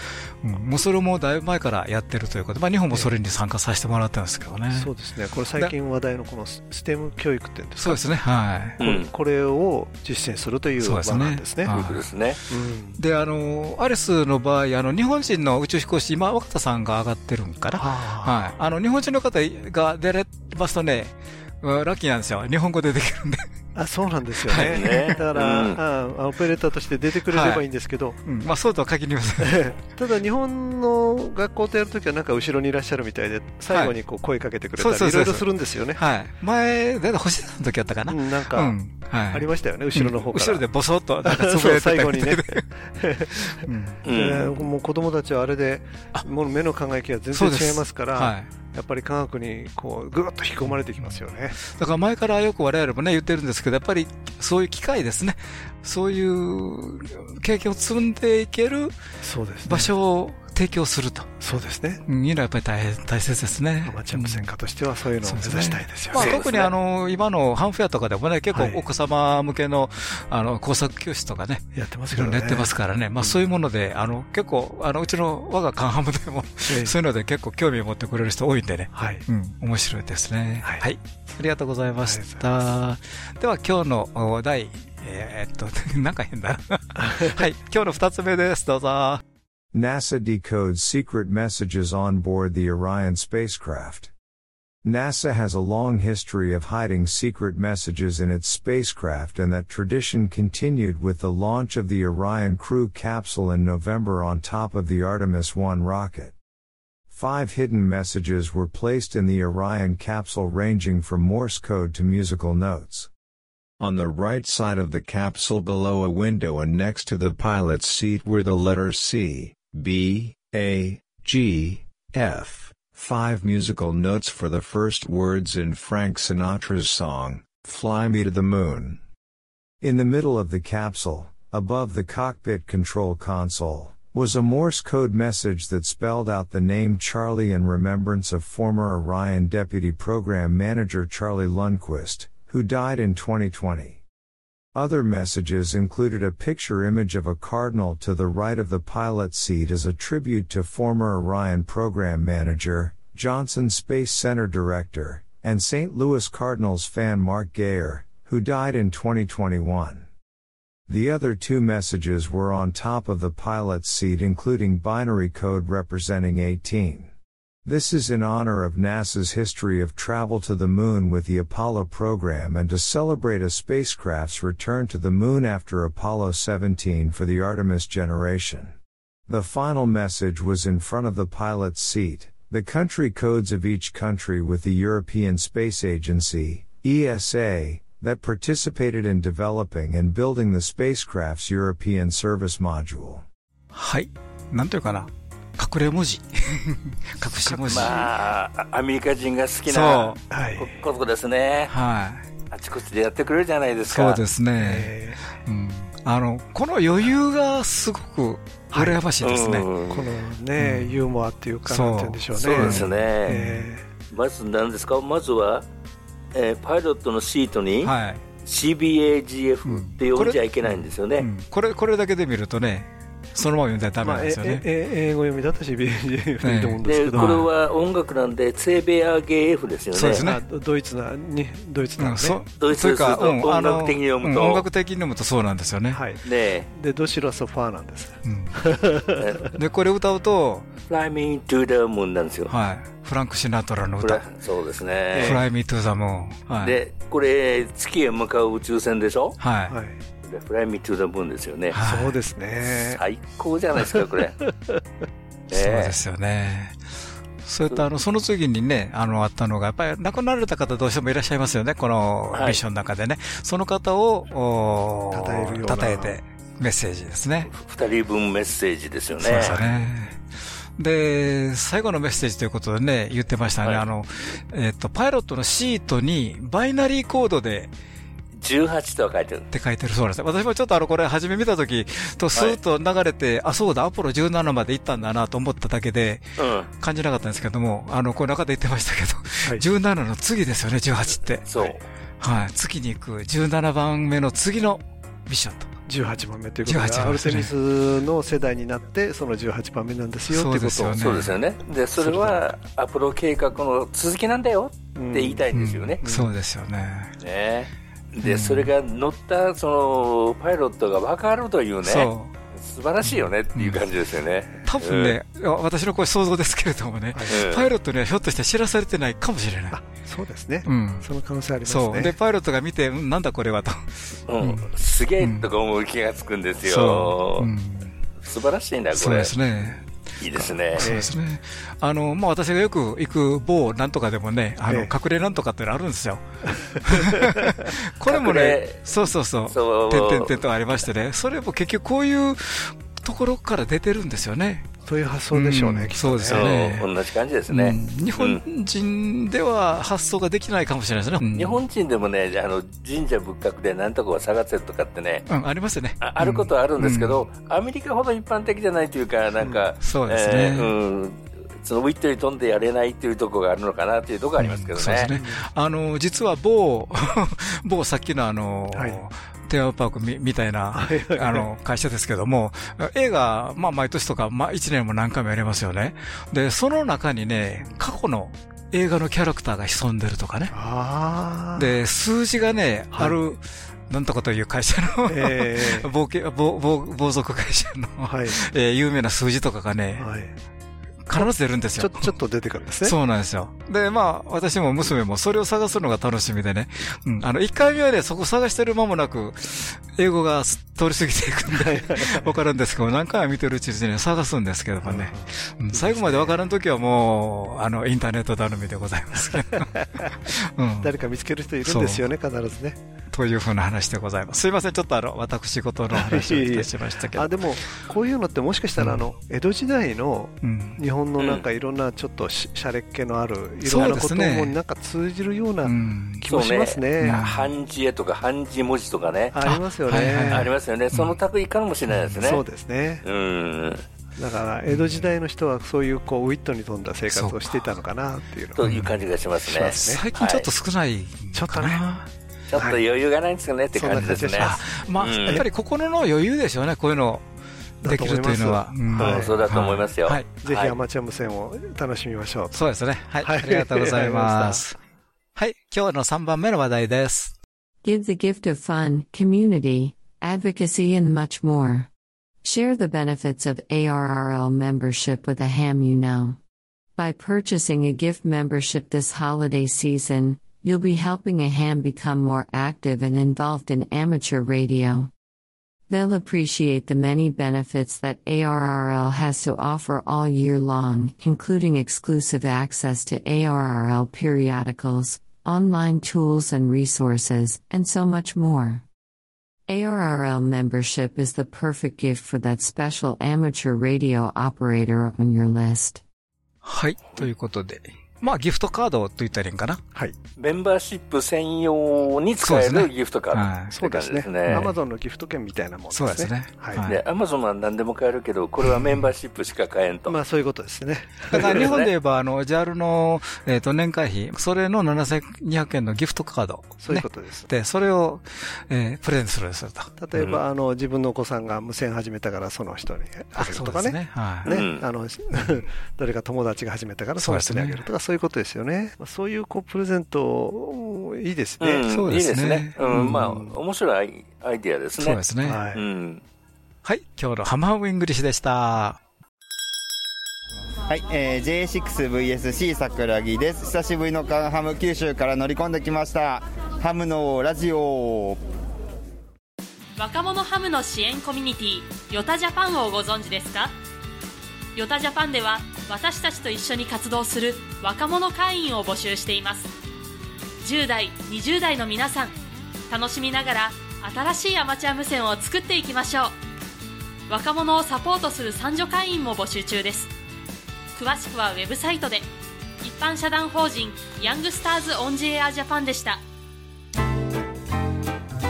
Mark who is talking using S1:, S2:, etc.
S1: もうそれもだいぶ前からやってるということで、まあ、日本もそれに参加させてもらったんですけどね、
S2: そうですね。これ最近話題のこのスステム教育っていうんです
S1: そう
S2: か
S1: で。すね、はい。
S3: うん
S2: これを実践するという
S1: そう
S2: 場
S1: ですね
S2: なんですね。
S1: は
S3: そうですね。
S2: うん
S1: であのアリスの場合あの、日本人の宇宙飛行士、今、若田さんが上がってるんかな、
S2: は
S1: はい、あの日本人の方が出れますとね、うんラッキーなんですよ、日本語でできるんで、
S2: あ、そうなんですよ
S3: はいね
S2: ね。だから
S3: うん
S2: ああ、オペレーターとして出てくれればいいんですけど、
S1: うんまあ、そうとは限りません、
S2: ただ日本の学校とやるときはなんか後ろにいらっしゃるみたいで最後にこう声かけてくれた
S1: そうそう
S2: りい
S1: そう
S2: ろいろするんですよね、
S1: はい、前、だいたい星さんの時やったかな、
S2: うんなん
S1: う
S2: か
S1: んはい、
S2: ありましたよね後ろの方から、
S1: 後ろでぼそっとなんかつぶ
S2: そ
S1: や
S2: う
S1: いてた
S2: 最後
S1: み
S2: に
S1: たい
S2: ね
S1: で、 うん
S3: う
S2: で
S3: ん。
S2: もう子供たちはあれでもう目の考えきが全
S1: そう
S2: 然
S1: です
S2: 違いますから
S1: はい、
S2: やっぱり科学にこうぐっと引き込まれてきますよね、
S1: だから前からよく我々もね言ってるんですけど、やっぱりそういう機会ですね、そういう経験を積んでいける
S2: そうですね
S1: 場所を提供すると、
S2: そうですね
S1: うん、いうのはやっぱり大変大切ですね。
S2: アマチュア無線家としてはそういうのを目指したいですよ
S1: まあ、
S2: ね,、
S1: 特にあの、今のハンフェアとかでもね、結構
S2: はい
S1: お子様向けの、あの、工作教室とかね、
S2: やってます
S1: い
S2: か
S1: ろ
S2: ら
S1: いろ
S2: ね
S1: やってますからね、まあそういうもので、あの、結構、あの、うちの我がカンハムでも、
S2: ええ
S1: そういうので結構興味を持ってくれる人多いんでね、
S2: はい
S1: うん、面白いですね。は。
S2: はいい
S1: ありがとうございまし
S2: あ
S1: た。では、今日のお題、えーっと、 なんか変だな。はい、今日の二つ目です。どうぞ。
S4: NASA decodes secret messages on board the Orion spacecraft. NASA has a long history of hiding secret messages in its spacecraft and that tradition continued with the launch of the Orion crew capsule in November on top of the Artemis 1 rocket. Five hidden messages were placed in the Orion capsule ranging from Morse code to musical notes. On the right side of the capsule below a window and next to the pilot's seat were the letters C, B, A, G, F, five musical notes for the first words in Frank Sinatra's song, Fly Me to the Moon. In the middle of the capsule, above the cockpit control console, was a Morse code message that spelled out the name Charlie in remembrance of former Orion Deputy Program Manager Charlie Lundquist, who died in 2020. Other messages included a picture image of a cardinal to the right of the pilot seat as a tribute to former Orion Program Manager, Johnson Space Center Director, and St. Louis Cardinals fan Mark Gayer, who died in 2021. The other two messages were on top of the pilot's seat, including binary code representing 18. This is in honor of NASA's history of travel to the moon with the Apollo program and to celebrate a spacecraft's return to the moon after Apollo 17 for the Artemis generation. The final message was in front of the pilot's seat, the country codes of each country with the European Space Agency, ESA, that participated in developing and building the spacecraft's European service module.
S1: はい。なんていうかな。隠れ文字。隠し文字。
S3: まあ、アメリカ人が好き
S1: そ
S3: な
S1: う。
S2: はい
S3: こここですね。
S1: はい。
S3: あちこちでやってくれるじゃないです
S1: そう
S3: か。。
S1: ですすね。
S2: え
S1: うん、あのこの余裕がすごく羨ましいですね。
S2: ーこのね、ユーモアっていうか
S1: そう
S2: なんて言うんでしょうね
S3: そうですね。
S2: え
S3: まず何ですかまずは、えーパイロットのシートに、CBAGF って呼んじゃいけないんですよね。
S1: これ、これだけで見るとね、そのまま読んだらダメな
S2: ま
S1: ん
S2: あ、
S1: で
S2: え
S1: すよ
S2: え
S1: ね。
S2: え英語読みだったし、BGF でいいと思うんです
S3: で
S2: け
S3: こ
S2: ど、
S3: れは音楽なんで、ツェベア GF ですよね。
S1: そうですね
S2: あドドイツな、にドイツ
S1: う
S2: なんね、
S1: そ
S3: ドイツ
S1: というか、
S3: そうそう
S1: あ
S3: 音
S1: の
S3: 楽的に読むと
S1: うん音楽的に読むとそうなんですよね。
S2: はい、
S3: ね
S2: でどちらソファーなんです。
S1: で、これ歌うと、
S3: Fly Me to the Moon なんですよ。
S1: はい、フランク・シナトラの
S3: こ
S1: 歌
S3: れ、そうですね。
S1: Fly Me to the Moon。はい
S3: で、これ、月へ向かう宇宙船でしょ
S1: はい
S2: はい、
S3: で Fly Me to the Moon ですよね。
S2: そうですね。
S3: 最高じゃないですか、こ れ。ね
S1: そうですよね。それとあのその次にね、あのあったのが、やっぱり亡くなられた方、どうしてもいらっしゃいますよね、この
S3: はい
S1: ミッションの中でね、その方をおー
S2: 称えるような
S1: 称えて、メッセージですね。
S3: 二人分メッセージですよね。
S1: そうですよね。で、最後のメッセージということでね、言ってましたね、
S3: はい
S1: あのえっとパイロットのシートにバイナリーコードで
S3: 18とは書いてる
S1: っ。て書いてるそうなんです。私もちょっとあの、これ初め見たとき、とスーッと流れて、あ、そうだ、アポロ17まで行ったんだなと思っただけで、
S3: うん。
S1: 感じなかったんですけども、あの、これ中で言ってましたけど、
S2: い
S1: 17の次ですよね、18って。
S3: そう。
S1: はい、次に行く17番目の次のミッションと。
S2: 18番目ということ
S1: 18
S2: で、
S1: 番
S2: ア
S1: 目
S2: ル
S1: ですね
S2: テミスの世代になって、その18番目なんですよっていうことを
S1: そうです
S3: そ
S1: よ
S3: うですよね。で、それはアプロ計画の続きなんだよって言いたいんですよね。
S1: そうですよね。
S3: ねで、それが乗ったそのパイロットが分かるというね、素
S1: そう。
S3: 晴らしいよねっていう感じですよね。
S1: 多分ね、私のこれ想像ですけれどもね、
S3: うん
S1: パイロットにはひょっとして知らされてないかもしれない。
S2: そうですね、
S1: うん。
S2: その可能性あります
S1: そう。で、
S2: ね。
S1: パイロットが見て、うん、なんだこれはと。
S3: うんすげえとか思う気がつくんですよ。
S1: そう。うん
S3: 素晴らしいんだ、こ
S1: そう
S3: れ。
S1: ですね。
S3: いいですね。
S1: そうですね。あの、まあ、私がよく行く某なんとかでもね、あの、
S2: ええ
S1: 隠れなんとかってのあるん ですよ。これも
S3: 隠
S1: ね
S3: れ、
S1: そうそうそう、
S3: そう
S1: 点々点とありましてね、それも結局こういうところから出てるんですよね。
S2: そういう発想でしょうね、
S1: うん
S2: きっ
S1: そう
S2: と
S1: です
S3: そ
S1: よ
S3: う
S1: ね
S3: 同じ感じですね。
S1: うん日本人では発想ができないかもしれないですね。うん
S3: 日本人でもね、あの神社仏閣で何とかを探せとかってね、
S1: うん、ありますよね。
S3: ああることはあるんですけど、アメリカほど一般的じゃないというか、なんか、
S1: そうですね
S3: えーうんそのウィットに飛んでやれないというところがあるのかなというところがありますけど
S1: そうです
S3: ね。
S1: ね。あの、実は某、 某さっきのあの、
S2: はい
S1: テーマパークみみたい な、あの、会社ですけども、映画、まあ、毎年とか、まあ、1年も何回もやりますよね。で、その中にね、過去の映画のキャラクターが潜んでるとかね。
S2: ああ。、
S1: で、数字がね、
S2: はい
S1: ある、なんとかという会社の、
S2: え え
S1: 冒険、暴暴暴族会社の、
S2: はい。
S1: えー有名な数字とかがね、
S2: はい。
S1: 必ず出るんです
S2: ち
S1: よ。
S2: ょ、ちょっと出てくるんですね。
S1: そうなんですよ。で、まあ、私も娘もそれを探すのが楽しみでね。うん。あの、一回目はね、そこ探してる間もなく、英語がす通り過ぎていくんで、わかるんですけど、何回も見てるうちにね、探すんですけども ね。うん最後までわからんときはもう、あの、インターネット頼みでございますけ ど。うん。
S2: 誰か見つける人いるんですよね、必ずね。
S1: というふうな話でございます。すいません、ちょっとあの、私事の話をいたしましたけ
S2: あ、
S1: ど。
S2: でも、こういうのってもしかしたら、あの、江戸時代の
S1: うん。
S2: 日本のなんかいろんなちょっとしゃれっ気のある、いろんなこ
S1: そ
S2: と
S1: うですね
S2: もなんか通じるよう
S1: う。
S2: なん気もしますね。
S1: うん
S3: 漢字絵とか漢字文字とかね、
S2: ありますよ
S1: はいはい
S2: ね。
S1: はい
S3: ありますよね。その類かもしれないですね。
S2: そうですね。
S3: うん。
S2: だから、江戸時代の人はそういうこうウィットに富んだ生活をしていたのかなっていうの
S3: という感じがしますね。
S2: すね
S1: 最近ちょっと少ない
S2: ちょっ
S1: か
S2: と
S1: な。
S2: ね
S3: ちょっと余裕がないんですよねって感じですね。
S2: はい
S1: まあ、
S3: うん
S1: やっぱり心の余裕でしょうね、こういうのをできるというのは。ん
S2: だと
S3: う
S2: 思い
S3: ん
S2: ます
S3: そうだと思いますよ。
S1: はい。
S2: ぜ
S3: は
S2: ひ
S3: い
S2: アマチュア無線を楽しみましょう。
S1: そうですね。はい。
S2: はい
S1: ありがとうございます。はい。今日の3番目の話題です。
S5: Give the gift of fun, community, advocacy, and much more. Share the benefits of ARRL membership with a ham you know. By purchasing a gift membership this holiday season, you'll be helping a ham become more active and involved in amateur radio. They'll appreciate the many benefits that ARRL has to offer all year long, including exclusive access to ARRL periodicals, online tools and resources, and so much more. ARRL membership is the perfect gift for that special amateur radio operator on your list.
S1: はい。ということで、まあ、ギフトカードと言ったらいいんかな。
S2: はい。
S3: メンバーシップ専用に使え
S1: そうです
S3: る
S1: ね
S3: ギフトカードって
S1: そ
S3: 感
S1: うです
S3: じ
S1: ね
S3: ですね。
S1: はい
S2: Amazon のギフト券みたいなもんです
S1: そう
S2: ね。
S1: ですね。
S2: はい。
S3: で、アマゾンは何でも買えるけど、これはメンバーシップしか買えんと。
S2: まあそういうことですね。
S1: だから日本で言えば、あの、JAL の、えっ、と、年会費、それの7200円のギフトカード。
S2: そういうことです
S1: ね。で、それを、えープレゼントするんですよと。
S2: 例えば、あの自分のお子さんが無線始めたからその人にあげるとか
S1: そうですね
S2: ね
S1: は。い
S2: ね、あの 誰か友達が始めたからその人にあげるとかそういうことですよね。まあそういうこうプレゼントいいです
S3: う
S2: ね。
S3: ん、いいですね。うん、まあ、面白いアイディアですね。
S1: そうですね
S3: はい。うん。
S1: はい、今日のハムハムイングリッシュでした。
S6: はい、えー、J6VSC 桜木です久しぶりのカンハム九州から乗り込んできましたハムのラジオ
S7: 若者ハムの支援コミュニティヨタジャパンをご存知ですかヨタジャパンでは私たちと一緒に活動する若者会員を募集しています10代20代の皆さん楽しみながら新しいアマチュア無線を作っていきましょう若者をサポートする三女会員も募集中です詳しくはウェブサイトで一般社団法人ヤングスターズオンジエアジャパンでした